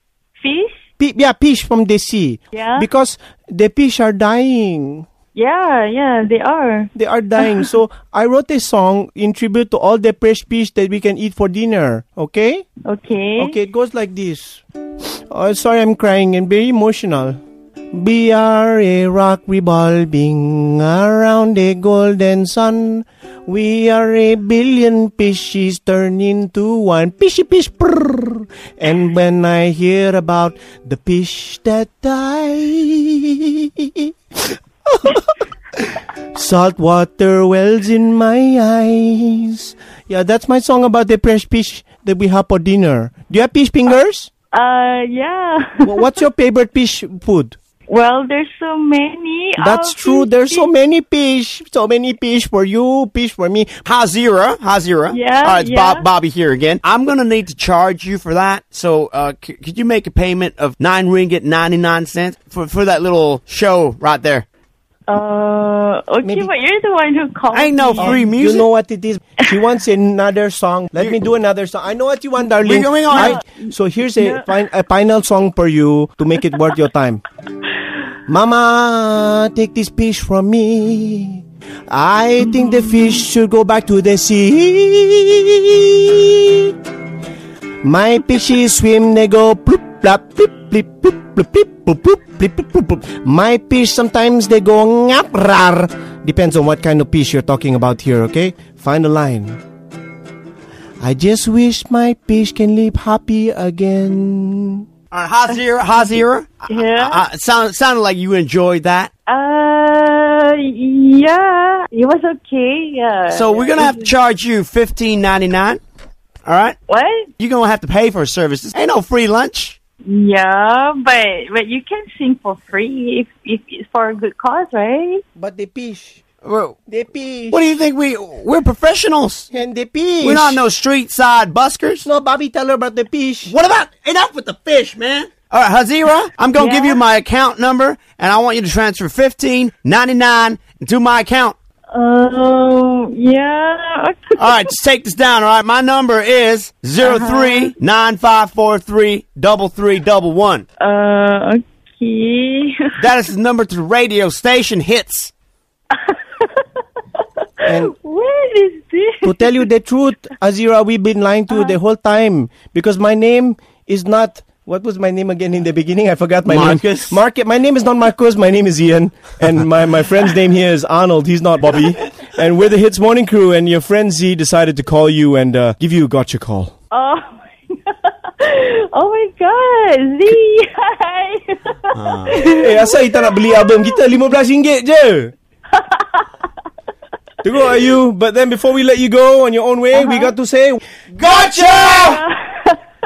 Fish. Pi- yeah, fish from the sea. Yeah. Because the fish are dying. Yeah, yeah, they are. They are dying. so I wrote a song in tribute to all the fresh fish that we can eat for dinner. Okay? Okay. Okay, it goes like this. Oh, sorry, I'm crying and very emotional. We are a rock revolving around a golden sun. We are a billion fishes turned into one. Fishy fish, brrr. And when I hear about the fish that die, salt water wells in my eyes. Yeah, that's my song about the fresh fish that we have for dinner. Do you have fish fingers? Uh, yeah. Wha- What's your favorite fish food? well, there's so many. That's Uh, of true. these There's so fish. many fish. So many fish for you, fish for me. Hazira, Hazira. Yeah, All right, it's yeah. Bob, Bobby here again. I'm gonna need to charge you for that. So, uh, c- could you make a payment of nine ringgit ninety nine cents for for that little show right there? Uh, okay, Maybe- but you're the one who called. Ain't no me. free music. You know what it is? She wants another song. Let me do another song. I know what you want, darling. We- we all- I- so here's a, fin- a final song for you to make it worth your time. Mama, take this fish from me. I think the fish should go back to the sea. My fishes swim, they go bloop, blap, blip, blip, bloop, bloop, blip, bloop, bloop, blip, bloop, bloop, bloop. My fish sometimes they go ngap, rar. Depends on what kind of fish you're talking about here, okay? Find a line. I just wish my fish can live happy again. All right, Hazira, Hazira. Yeah. Uh, it sound, sounded like you enjoyed that. Uh, yeah. It was okay. Yeah. So we're gonna have to charge you fifteen ninety nine. All right, What? you're gonna have to pay for services. Ain't no free lunch. Yeah, but but you can sing for free if if it's for a good cause, right? But the fish, We're- the fish, What do you think we we're professionals? and the fish. We're not no street side buskers. No, Bobby, tell her about the fish. What about enough with the fish, man? All right, Hazira, I'm gonna Yeah? give you my account number, and I want you to transfer fifteen ninety nine to my account. Um, yeah. Uh, All right, just take this down. All right, my number is zero three nine five four three double three double one. Uh, okay. That is the number to the radio station hits. And what is this? to tell you the truth, Azira, we've been lying to you the whole time because my name is not. What was my name again in the beginning? I forgot my Marcus. name. Marcus. My name is not Marcus. My name is Ian, and my, my friend's name here is Arnold. He's not Bobby. and we're the Hits Morning Crew. And your friend Z decided to call you and uh, give you a gotcha call. Oh my god! Oh my god! Z, hi. Eh, asal kita nak beli album kita RM15 je. To go at you, but then before we let you go on your own way, we got to say Gotcha!